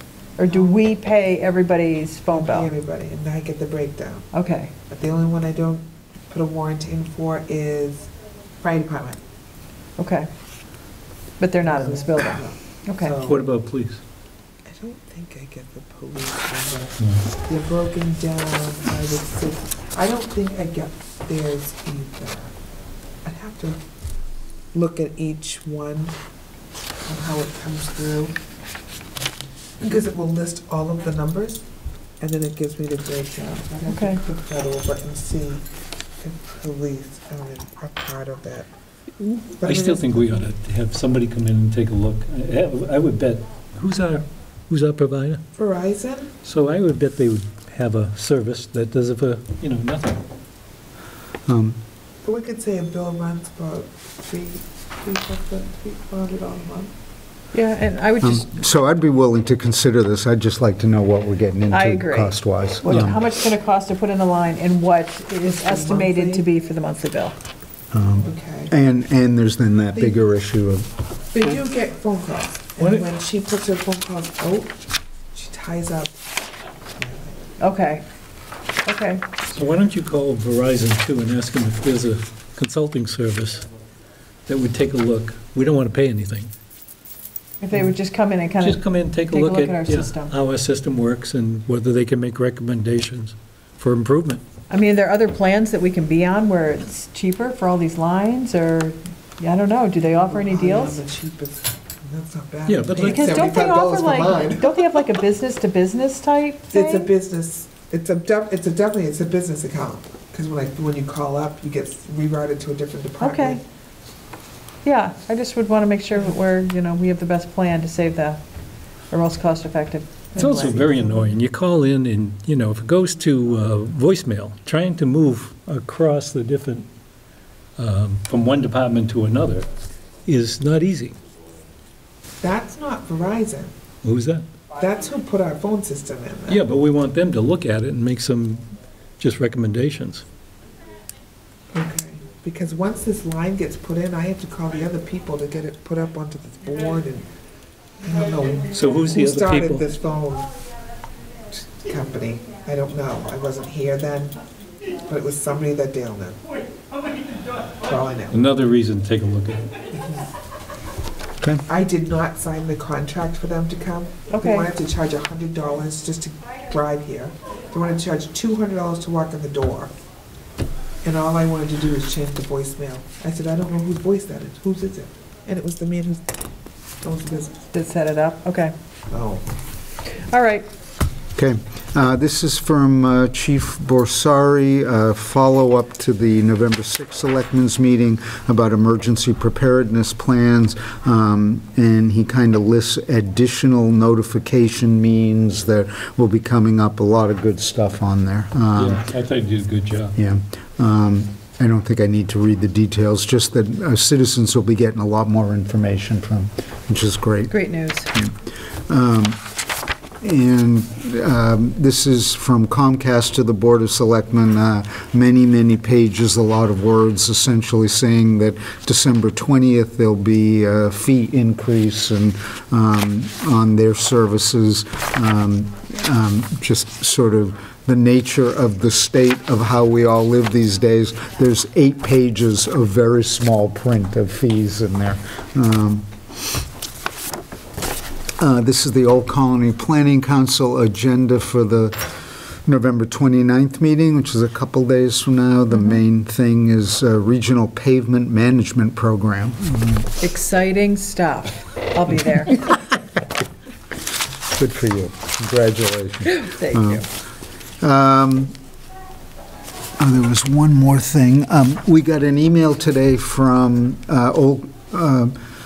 Or do we pay everybody's phone bill? Everybody, and I get the breakdown. Okay, But the only one I don't put a warrant in for is fire department. okay. But they're not in this building, okay. So- What about police? I don't think I get the police number. They're broken down by the six. I don't think I get theirs either. I'd have to look at each one and how it comes through. Because it will list all of the numbers and then it gives me the breakdown. I'd Okay. have to click that over and see if police are in- are part of that. But I it still is- think we ought to have somebody come in and take a look. I- I would bet, who's our, who's our provider? Verizon, So I would bet they would have a service that does it for, you know, nothing. Um, but we could say a bill runs about three, three hundred, three hundred dollars a month. Yeah, and I would Um, just, So I'd be willing to consider this, I'd just like to know what we're getting I into agree. cost-wise. well, Um, how much it's gonna cost to put in a line and what is estimated to monthly? be for the monthly bill? um, Okay. And, and there's then that bigger issue of, They do get phone calls, What and it- when she puts her phone calls out, she ties up. Okay, okay. So why don't you call Verizon too and ask them if there's a consulting service that would take a look? We don't want to pay anything. If they would just come in and kind Just of, come in, take a look at our yeah, system. how our system works and whether they can make recommendations for improvement. I mean, are there other plans that we can be on where it's cheaper for all these lines or, I don't know, do they offer any Oh, yeah, deals? The cheapest, that's not bad. Yeah, but They like- Because don't they $75 offer for like, mine. don't they have like a business-to-business type thing? It's a business, it's a, def- it's a definitely, it's a business account, because when like, when you call up, you get rerouted to a different department. Okay. Yeah, I just would want to make sure that we're, you know, we have the best plan to save the, the most cost-effective. It's also way. very annoying. You call in and, you know, if it goes to uh, voicemail, trying to move across the different, um, from one department to another is not easy. That's not Verizon, Who's that? that's who put our phone system in there. Yeah, but we want them to look at it and make some just recommendations. Okay, because once this line gets put in, I have to call the other people to get it put up onto this board, and I don't know So who's the Who other started people? this phone company? I don't know. I wasn't here then, but it was somebody that Dale knew. For all I know. Another reason to take a look at it. I did not sign the contract for them to come. They Okay. wanted to charge hundred dollars just to drive here. They wanted to charge two hundred dollars to walk in the door. And all I wanted to do was change the voicemail. I said, I don't know whose voice that is. Whose is it? And it was the man who owns the business. Did set it up, okay. Oh. All right, okay. Uh, This is from uh, Chief Borsari, uh, follow-up to the November 6th Selectmen's Meeting about emergency preparedness plans, um, and he kind of lists additional notification means that will be coming up, a lot of good stuff on there. Um, Yeah, I thought you did a good job. Yeah, um, I don't think I need to read the details, just that uh, citizens will be getting a lot more information from, which is great. great news. And um, this is from Comcast to the Board of Selectmen, uh, many, many pages, a lot of words, essentially saying that December 20th, there'll be a fee increase and, um, on their services, um, um, just sort of the nature of the state of how we all live these days. There's eight pages of very small print of fees in there. Um, uh, This is the Old Colony Planning Council agenda for the November 29th meeting, which is a couple days from now. The main thing is uh, Regional Pavement Management Program. Exciting stuff. I'll be there. Good for you. Congratulations. Thank you. Oh, There was one more thing. Um, We got an email today from uh, Old uh,